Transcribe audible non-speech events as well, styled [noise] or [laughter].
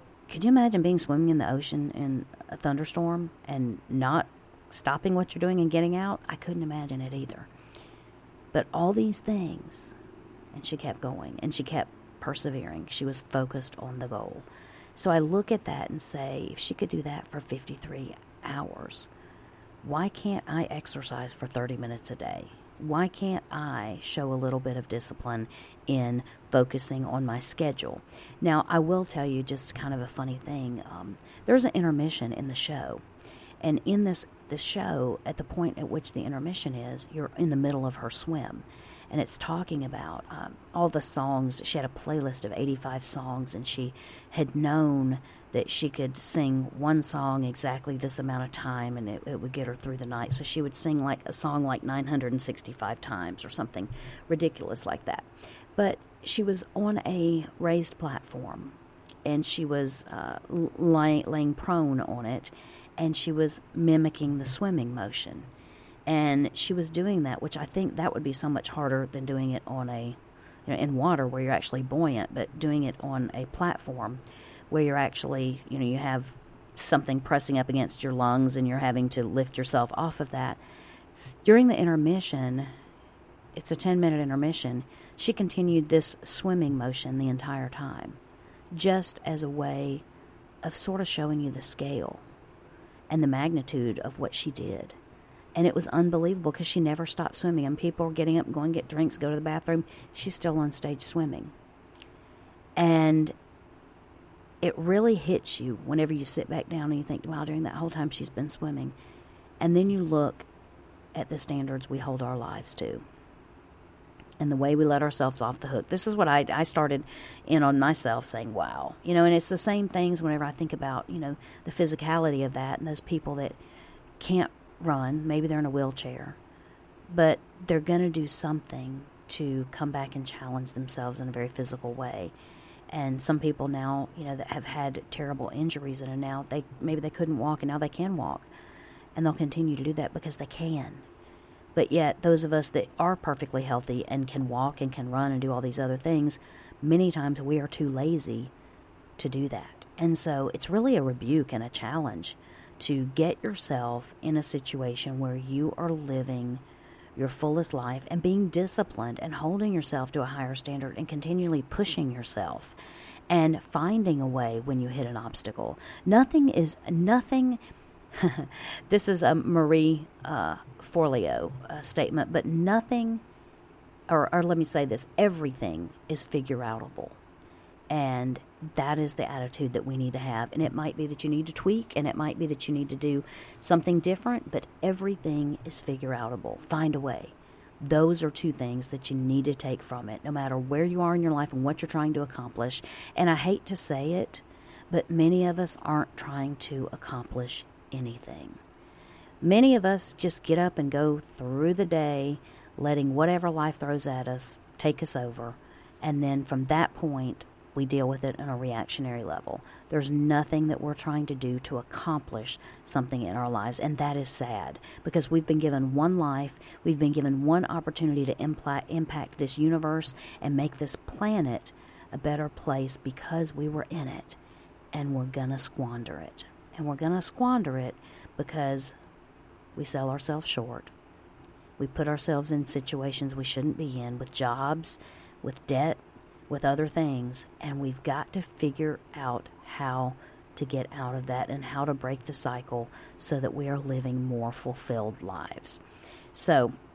Could you imagine being swimming in the ocean in a thunderstorm and not stopping what you're doing and getting out? I couldn't imagine it either. But all these things, and she kept going and she kept persevering. She was focused on the goal. So I look at that and say, if she could do that for 53 hours, why can't I exercise for 30 minutes a day? Why can't I show a little bit of discipline in focusing on my schedule? Now, I will tell you just kind of a funny thing. Um, there's an intermission in the show. And in this, this show, at the point at which the intermission is, you're in the middle of her swim and it's talking about um, all the songs. She had a playlist of 85 songs, and she had known that she could sing one song exactly this amount of time and it, it, would get her through the night. So she would sing like a song like 965 times or something ridiculous like that. But she was on a raised platform and she was uh, lying, laying prone on it and she was mimicking the swimming motion. And she was doing that, which I think that would be so much harder than doing it on a, you know, in water where you're actually buoyant, but doing it on a platform where you're actually, you know, you have something pressing up against your lungs and you're having to lift yourself off of that. During the intermission, it's a 10 minute intermission, she continued this swimming motion the entire time, just as a way of sort of showing you the scale and the magnitude of what she did. And it was unbelievable because she never stopped swimming. And people were getting up, going get drinks, go to the bathroom. She's still on stage swimming. And it really hits you whenever you sit back down and you think, wow, during that whole time she's been swimming. And then you look at the standards we hold our lives to and the way we let ourselves off the hook. This is what I, I started in on myself saying, wow. You know, and it's the same things whenever I think about, you know, the physicality of that and those people that can't run, maybe they're in a wheelchair, but they're going to do something to come back and challenge themselves in a very physical way. And some people now you know that have had terrible injuries and are now they maybe they couldn't walk and now they can walk. And they'll continue to do that because they can. But yet those of us that are perfectly healthy and can walk and can run and do all these other things many times we are too lazy to do that. And so it's really a rebuke and a challenge to get yourself in a situation where you are living your fullest life and being disciplined and holding yourself to a higher standard and continually pushing yourself and finding a way when you hit an obstacle. Nothing is nothing. [laughs] this is a Marie uh, Forleo uh, statement, but nothing, or, or let me say this: everything is figure outable. And that is the attitude that we need to have. And it might be that you need to tweak, and it might be that you need to do something different, but everything is figure outable. Find a way. Those are two things that you need to take from it, no matter where you are in your life and what you're trying to accomplish. And I hate to say it, but many of us aren't trying to accomplish anything. Many of us just get up and go through the day, letting whatever life throws at us take us over. And then from that point, we deal with it on a reactionary level. There's nothing that we're trying to do to accomplish something in our lives, and that is sad because we've been given one life, we've been given one opportunity to impla- impact this universe and make this planet a better place because we were in it, and we're gonna squander it. And we're gonna squander it because we sell ourselves short. We put ourselves in situations we shouldn't be in with jobs, with debt, with other things, and we've got to figure out how to get out of that and how to break the cycle so that we are living more fulfilled lives. So,